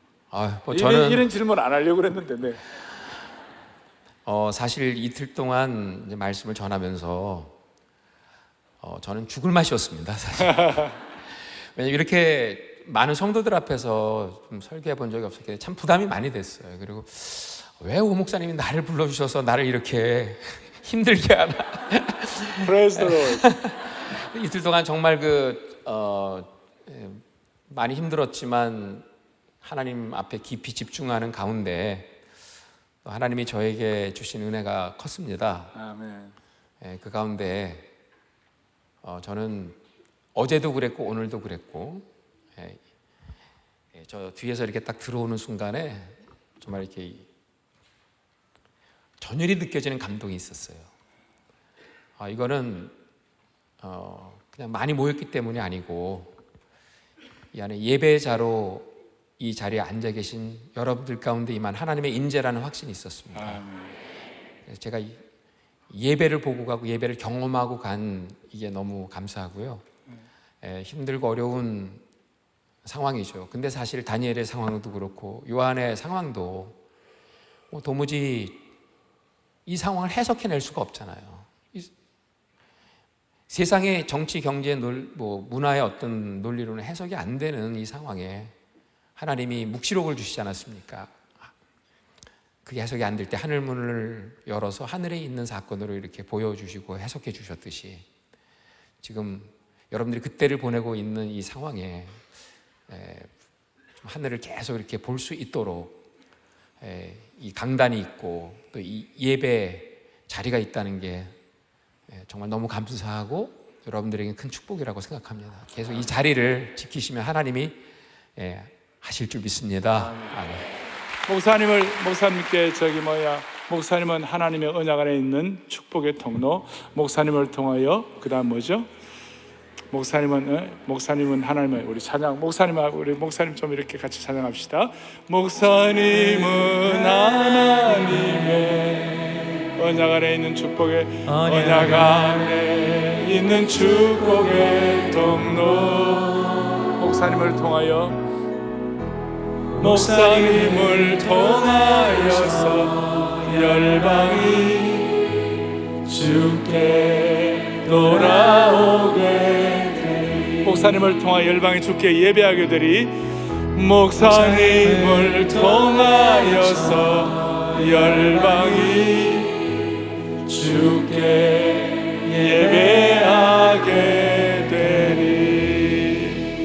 아, 뭐 이런, 저는 이런 질문 안 하려고 그랬는데 네. 어, 사실 이틀 동안 말씀을 전하면서 어, 저는 죽을 맛이었습니다. 사실. 왜냐면 이렇게 많은 성도들 앞에서 좀 설교해 본 적이 없었기 때문에 참 부담이 많이 됐어요. 그리고 왜 오 목사님이 나를 불러주셔서 나를 이렇게 힘들게 하나. 프레이즈 더 이틀 동안 정말 그 어, 예, 많이 힘들었지만 하나님 앞에 깊이 집중하는 가운데 또 하나님이 저에게 주신 은혜가 컸습니다. 아멘. 예, 그 가운데 어, 저는 어제도 그랬고 오늘도 그랬고 예, 예, 저 뒤에서 이렇게 딱 들어오는 순간에 정말 이렇게 전율이 느껴지는 감동이 있었어요. 아, 이거는 어, 그냥 많이 모였기 때문이 아니고 이 안에 예배자로 이 자리에 앉아 계신 여러분들 가운데 임한 하나님의 인재라는 확신이 있었습니다. 그래서 제가 이- 예배를 보고 가고 예배를 경험하고 간 이게 너무 감사하고요. 에, 힘들고 어려운 상황이죠. 근데 사실 다니엘의 상황도 그렇고 요한의 상황도 뭐 도무지 이 상황을 해석해낼 수가 없잖아요. 이- 세상의 정치, 경제, 논, 뭐 문화의 어떤 논리로는 해석이 안 되는 이 상황에 하나님이 묵시록을 주시지 않았습니까? 그게 해석이 안 될 때 하늘 문을 열어서 하늘에 있는 사건으로 이렇게 보여주시고 해석해 주셨듯이 지금 여러분들이 그때를 보내고 있는 이 상황에 하늘을 계속 이렇게 볼 수 있도록 에, 이 강단이 있고 또 이 예배 자리가 있다는 게 에, 정말 너무 감사하고 여러분들에게 큰 축복이라고 생각합니다. 계속 이 자리를 지키시면 하나님이 에, 하실 줄 믿습니다. 아멘. 목사님을 목사님께 저기 뭐야 목사님은 하나님의 언약 안에 있는 축복의 통로 목사님을 통하여 그다음 뭐죠? 목사님은 어? 목사님은 하나님의 우리 찬양 목사님하고 우리 목사님 좀 이렇게 같이 찬양합시다. 목사님은 하나님의 언약 안에 있는 축복의 언약 안에 있는 축복의 통로 목사님을 통하여 목사님을 통하여 목사님을 통하 열방이 주께 예배하게 되리. 목사님을 통하여서 열방이 주께 예배하게 되리.